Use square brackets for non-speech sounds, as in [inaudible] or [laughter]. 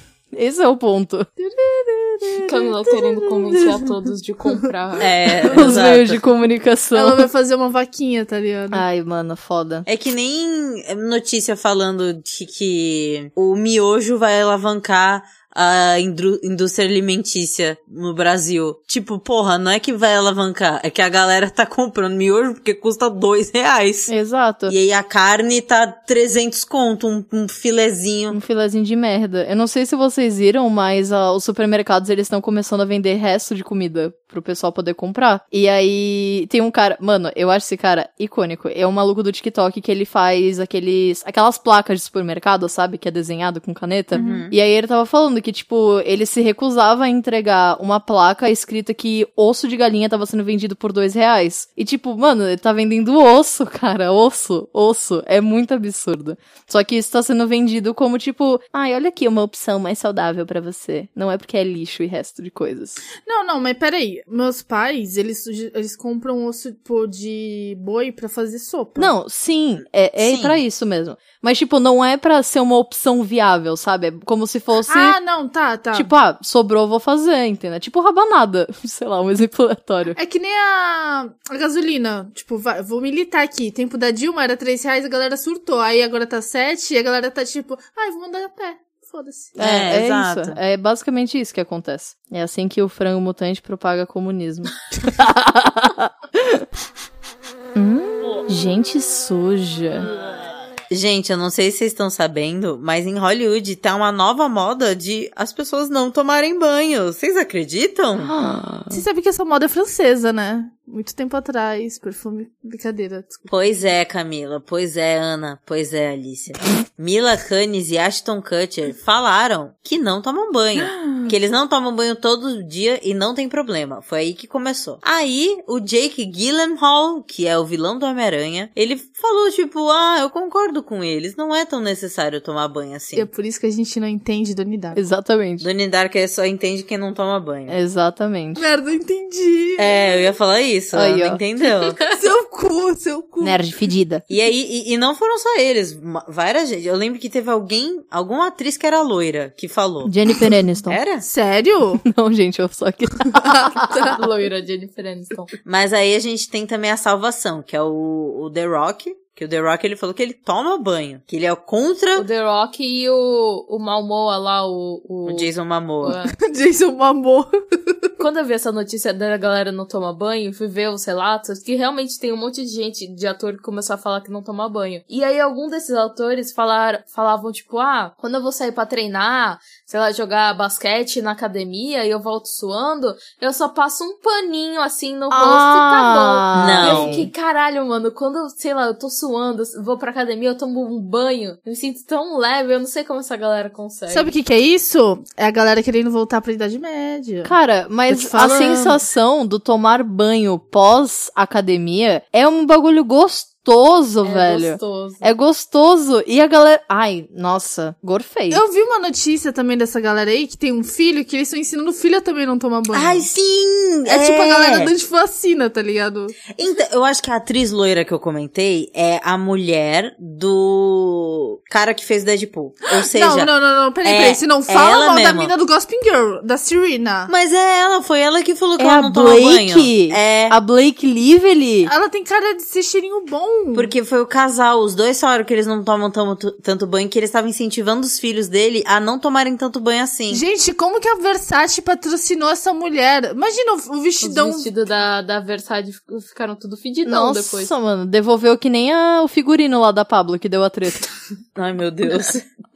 Esse é o ponto. Camila tá querendo convencer a todos de [laughs] comprar. É, [laughs] Os meios exato. de comunicação. Ela vai fazer uma vaquinha, tá ligado? Ai, mano, foda. É que nem notícia falando de que o miojo vai alavancar a indru- indústria alimentícia no Brasil. Tipo, porra, não é que vai alavancar, é que a galera tá comprando miojo porque custa dois reais. Exato. E aí a carne tá 300 conto, um, um filezinho. Um filezinho de merda. Eu não sei se vocês viram, mas ah, os supermercados eles estão começando a vender resto de comida pro pessoal poder comprar. E aí tem um cara, mano, eu acho esse cara icônico. É um maluco do TikTok que ele faz aqueles, aquelas placas de supermercado, sabe, que é desenhado com caneta. E aí ele tava falando que tipo ele se recusava a entregar uma placa escrita que osso de galinha tava sendo vendido por dois reais. E tipo, mano, ele tá vendendo osso, [laughs] cara, osso, osso. É muito absurdo. Só que isso tá sendo vendido como tipo, ai, olha aqui uma opção mais saudável pra você. Não é porque é lixo e resto de coisas. Não, não, mas peraí. Meus pais, eles, sugi- eles compram osso tipo, de boi pra fazer sopa. Não, sim, é, é Sim. para isso mesmo. Mas tipo, não é pra ser uma opção viável, sabe? É como se fosse Ah, não, tá, tá. tipo, ah, sobrou, vou fazer, entendeu? É Tipo rabanada, [laughs] sei lá, um exemplo aleatório. É que nem a, a gasolina. Tipo, vai- vou militar aqui. Tempo da Dilma era 3 reais, a galera surtou. Aí agora tá 7 e a galera tá tipo, ai, vou andar a pé. Foda-se. É, exato. isso. É basicamente isso que acontece. É assim que o frango mutante propaga [laughs] comunismo. Hum, gente suja. Gente, eu não sei se vocês estão sabendo, mas em Hollywood tá uma nova moda de as pessoas não tomarem banho. Vocês acreditam? Ah, Você sabe que essa moda é francesa, né? Muito tempo atrás, perfume, brincadeira. desculpa. Pois é, Camila. Pois é, Ana. Pois é, Alice. Mila Kunis e Ashton Kutcher falaram que não tomam banho. Que eles não tomam banho todo dia e não tem problema. Foi aí que começou. Aí, o Jake Gyllenhaal, que é o vilão do Homem-Aranha, ele falou, tipo, ah, eu concordo com eles. Não é tão necessário tomar banho assim. E é por isso que a gente não entende do unidade. Exatamente. É. Donnie Darko só entende quem não toma banho. é Exatamente. Merda, eu entendi. É, eu ia falar isso, Aí, ó. ela [laughs] não entendeu. Seu cu, seu cu. Né? Nerd fedida. E aí, e, e não foram só eles, ma- várias gente. Eu lembro que teve alguém, alguma atriz que era loira, que falou. Jennifer Aniston. É. Era? Sério? Não, gente, eu só que. Loira Jennifer Aniston. Mas aí a gente tem também a salvação, que é o, o The Rock. Que o The Rock, ele falou que ele toma banho. Que ele é contra O The Rock e o, o Malmoa lá, o. o... o Jason Momoa. [laughs] o- Jason Mamor. Quando eu vi essa notícia da galera não tomar banho, fui ver os relatos que realmente tem um monte de gente, de ator, que começou a falar que não toma banho. E aí algum desses atores falaram, falavam tipo, ah, quando eu vou sair pra treinar, sei lá, jogar basquete na academia e eu volto suando, eu só passo um paninho assim no rosto e tá bom. Ah! E eu Não. fiquei, caralho, mano, quando, eu, sei lá, eu tô suando, eu vou pra academia, eu tomo um banho, eu me sinto tão leve, eu não sei como essa galera consegue. Sabe o que, que é isso? É a galera querendo voltar pra Idade Média. Cara, Tô mas te a falando. né? sensação do tomar banho pós-academia é um bagulho gostoso, é velho. gostoso. É gostoso. E a galera. Ai, nossa, gorfei. Eu vi uma notícia também dessa galera aí que tem um filho que eles estão ensinando o filho a também não tomar banho. Ai, sim! é, tipo a galera da antivacina, tá ligado? Então, eu acho que a atriz loira que eu comentei é a mulher do cara que fez Deadpool. Ou seja, não, não, não, não, peraí, é peraí. Se não fala ela mal da mesma. mina do Gossip Girl, da Serena. mas é ela, foi ela que falou que É ela a não toma Blake? banho. É, A Blake Ah, Lively. Ela tem cara de ser cheirinho bom. porque foi o casal, os dois falaram que eles não tomam tamo- t- tanto banho, que eles estavam incentivando os filhos dele a não tomarem tanto banho assim. Gente, como que a Versace patrocinou essa mulher? Imagina o- o vestidão. Os vestidos da, da Versace fic- ficaram tudo fedidão Nossa, depois. mano, devolveu que nem a- o figurino lá da Pablo que deu a treta. [laughs] Ai, meu Deus.